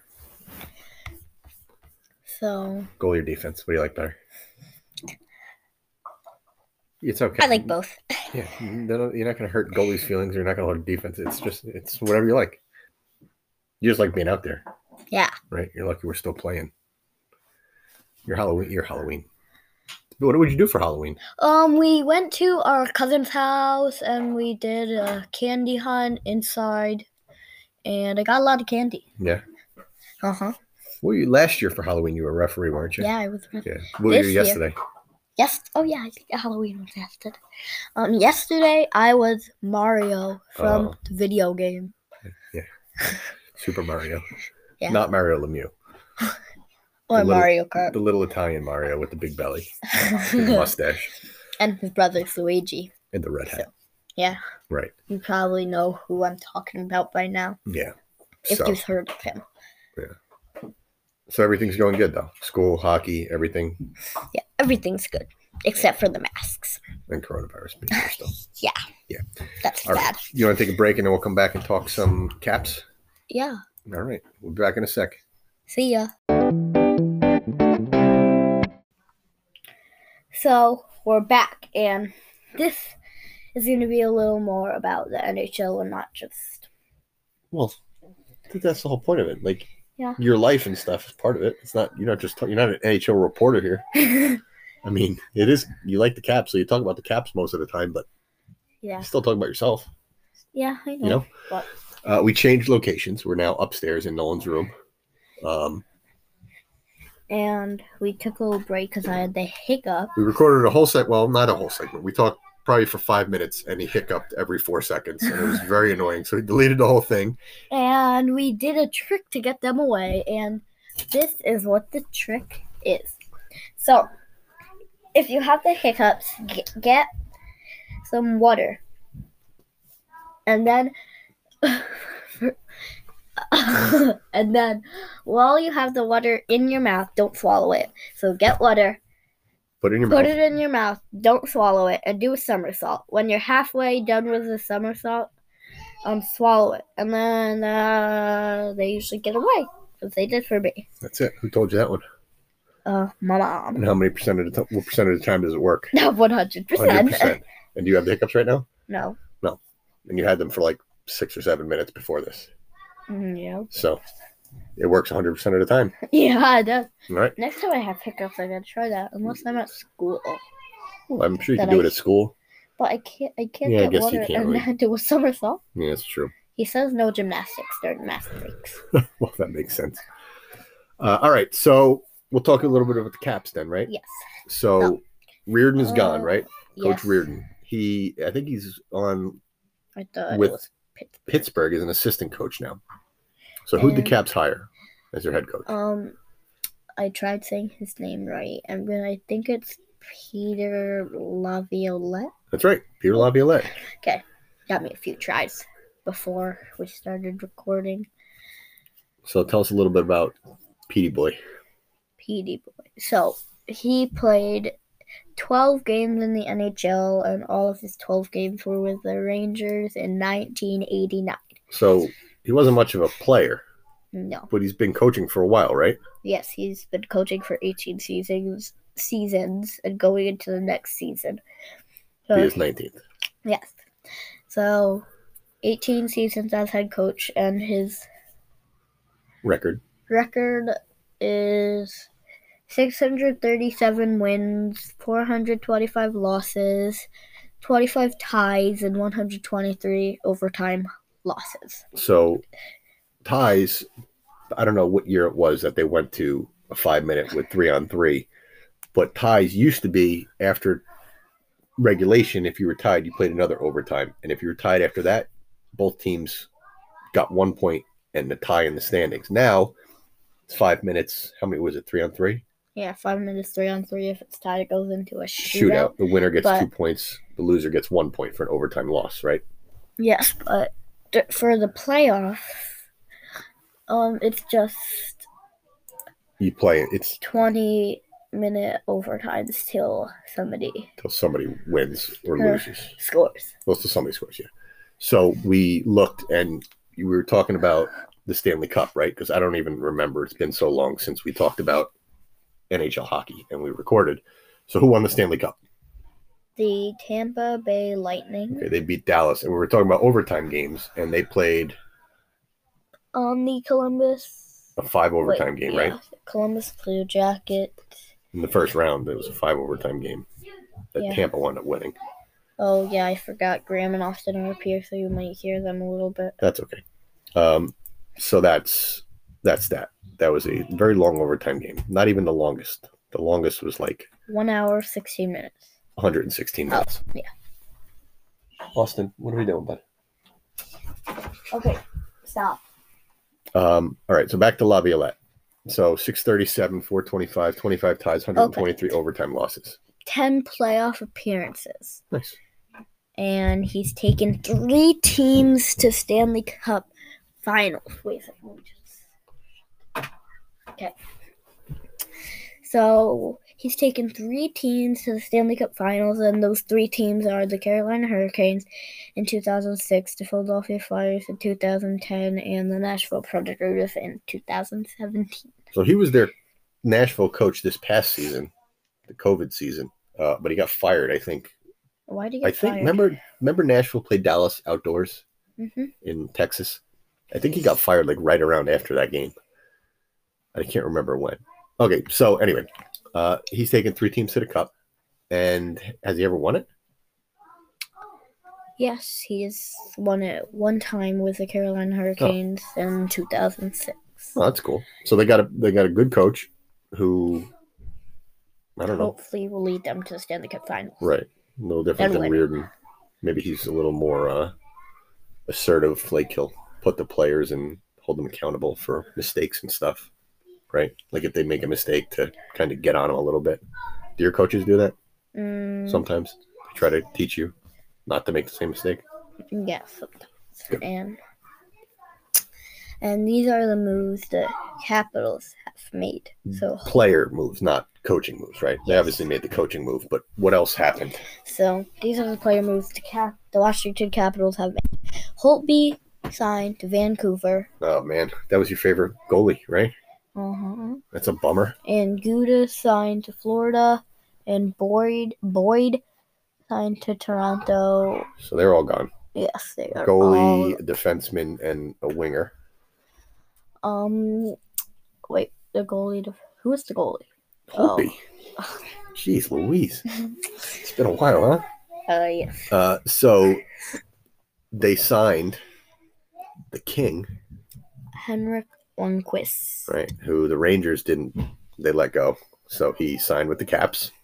So Goalie or defense? What do you like better? It's okay. I like both. Yeah, no, no, you're not going to hurt goalies' feelings. You're not going to hurt defense. It's just it's whatever you like. You just like being out there, Yeah. right? You're lucky we're still playing. Your Halloween. Your Halloween. What would you do for Halloween? Um, we went to our cousin's house and we did a candy hunt inside, and I got a lot of candy. Yeah. Uh huh. Well, you, last year for Halloween you were a referee, weren't you? Yeah, I was. Yeah. What were This you year. yesterday? Yes. Oh yeah, I think Halloween was yesterday. Um, yesterday I was Mario from Oh. the video game. Super Mario. Yeah. Not Mario Lemieux. Or little- Mario The Kart. little Italian Mario with the big belly, and the mustache, and his brother's Luigi. and the red hat. Yeah. Right. You probably know who I'm talking about by now Yeah. if So, you've heard of him. so everything's going good though. School, hockey, everything, Yeah, everything's good except for the masks. and coronavirus being here still. That's All right. bad. You want to take a break and then we'll come back and talk some caps? Yeah. All right. We'll be back in a sec. See ya. So we're back, and this is going to be a little more about the NHL and not just. Well, I think that's the whole point of it. Like Yeah. your life and stuff is part of it. It's not you're not just you're not an NHL reporter here. I mean, it is you like the caps, so you talk about the caps most of the time, but yeah. still talking about yourself. Yeah, I know. you know But- uh, we changed locations we're now upstairs in nolan's room um, And we took a little break because I had the hiccup. we recorded a whole set well not a whole segment we talked probably for five minutes and he hiccuped every four seconds and it was very annoying so he deleted the whole thing And we did a trick to get them away, and this is what the trick is. So, if you have the hiccups, g- get some water. And then. and then, while you have the water in your mouth, don't swallow it. So, get water, put it in your put mouth it in your mouth, don't swallow it, and do a somersault. When you're halfway done with the somersault, um, swallow it, and then uh, they usually get away. If they did for me, that's it who told you that one uh, my mom. and how many percent of the t- what percent of the time does it work No, one hundred percent. 100% and do you have the hiccups right now No. and you had them for like six or seven minutes before this Mm, Yeah. so it works 100% of the time Yeah, it does. all right Next time I have hiccups, I'm gonna try that. Unless I'm at school, well, i'm sure you can That do I- it at school but I can't. I can't Yeah, I get guess you water can't and really- then do a somersault. yeah that's true He says no gymnastics during math breaks. Well, that makes sense. Uh, all right, so we'll talk a little bit about the Caps then, right? Yes. So No. Reardon is gone, Uh, right? yes. Coach Reardon. He, I think he's on I thought it with was Pittsburgh. Pittsburgh as an assistant coach now. So who'd the And- Caps hire as their head coach? Um, I tried saying his name right. I'm gonna. I think it's Peter Laviolette. That's right, Peter Laviolette. Got me a few tries before we started recording. So tell us a little bit about Petey Boy. PD boy. So he played 12 games in the NHL, and all of his 12 games were with the Rangers in 1989. So he wasn't much of a player, No. But he's been coaching for a while, right? Yes, he's been coaching for 18 seasons, seasons, and going into the next season. So, He is 19th. Yes. So, 18 seasons as head coach, and his Record. record is 637 wins, 425 losses, 25 ties, and 123 overtime losses. So ties. I don't know what year it was that they went to a five minute with three on three, but ties used to be after regulation. If you were tied, you played another overtime, and if you were tied after that, both teams got one point and the tie in the standings. Now it's five minutes. How many was it? Three on three Yeah, five minutes, three on three. If it's tied, it goes into a shootout. shootout. The winner gets but- two points. The loser gets one point for an overtime loss. Right? Yes, but d- for the playoffs, um, it's just You play. It's twenty minute overtimes till somebody till somebody wins or Yeah. loses. scores. Most of Sunday scores, yeah. So we looked and we were talking about the Stanley Cup, right? Because I don't even remember. It's been so long since we talked about NHL hockey and we recorded. So who won the Stanley Cup? The Tampa Bay Lightning Okay, they beat Dallas, and we were talking about overtime games, and they played on the Columbus a five overtime wait, game, yeah, right? Columbus Blue Jackets. In the first round, it was a five overtime game that Yeah. Tampa wound up winning. Oh yeah, I forgot Graham and Austin are up here, so you might hear them a little bit. That's okay. Um, so that's that's that. That was a very long overtime game. Not even the longest. The longest was like One hour sixteen minutes. Oh, 116 minutes. yeah. Austin, what are we doing, bud? Okay, stop. Um, all right, so back to Laviolette. So 637, 425, 25 ties, 123 overtime losses. Ten playoff appearances. Nice. and he's taken three teams to Stanley Cup finals. Wait a second. Let me just... Okay. So he's taken three teams to the Stanley Cup finals, and those three teams are the Carolina Hurricanes in 2006, the Philadelphia Flyers in 2010, and the Nashville Predators in 2017. So he was their Nashville coach this past season, the COVID season, uh, but he got fired, I think. Why do you I get think, fired? remember, remember Nashville played Dallas outdoors Mhm. in Texas? I think he got fired like right around after that game. I can't remember when. Okay, so anyway, uh, he's taken three teams to the cup, and has he ever won it? Yes, he's won it one time with the Carolina Hurricanes in 2006. Oh, that's cool. So they got a they got a good coach who I don't know, hopefully will lead them to the Stanley Cup Finals. right? A little different And than win. Reardon. Maybe he's a little more uh, assertive. Like he'll put the players and hold them accountable for mistakes and stuff, right? Like if they make a mistake, to kind of get on them a little bit. Do your coaches do that Mm, sometimes? They try to teach you not to make the same mistake. yeah, sometimes. And and these are the moves the Capitals have made. Mm. So player moves, not coaching moves, right? They obviously made the coaching move, but what else happened? so these are the player moves the Cap- the Washington Capitals have made. Holtby signed to Vancouver. Oh man, that was your favorite goalie, right? Uh-huh. That's a bummer. And Gouda signed to Florida. And Boyd Boyd signed to Toronto. So they're all gone. Yes, they are all Goalie, a defenseman, and a winger. Um, wait, the goalie. def- Who is the goalie? Oh. Holtby. Jeez Louise. It's been a while, huh? Uh, yes. Uh, so they signed the king, Henrik Lundqvist. right? Who the Rangers didn't they let go. So he signed with the Caps.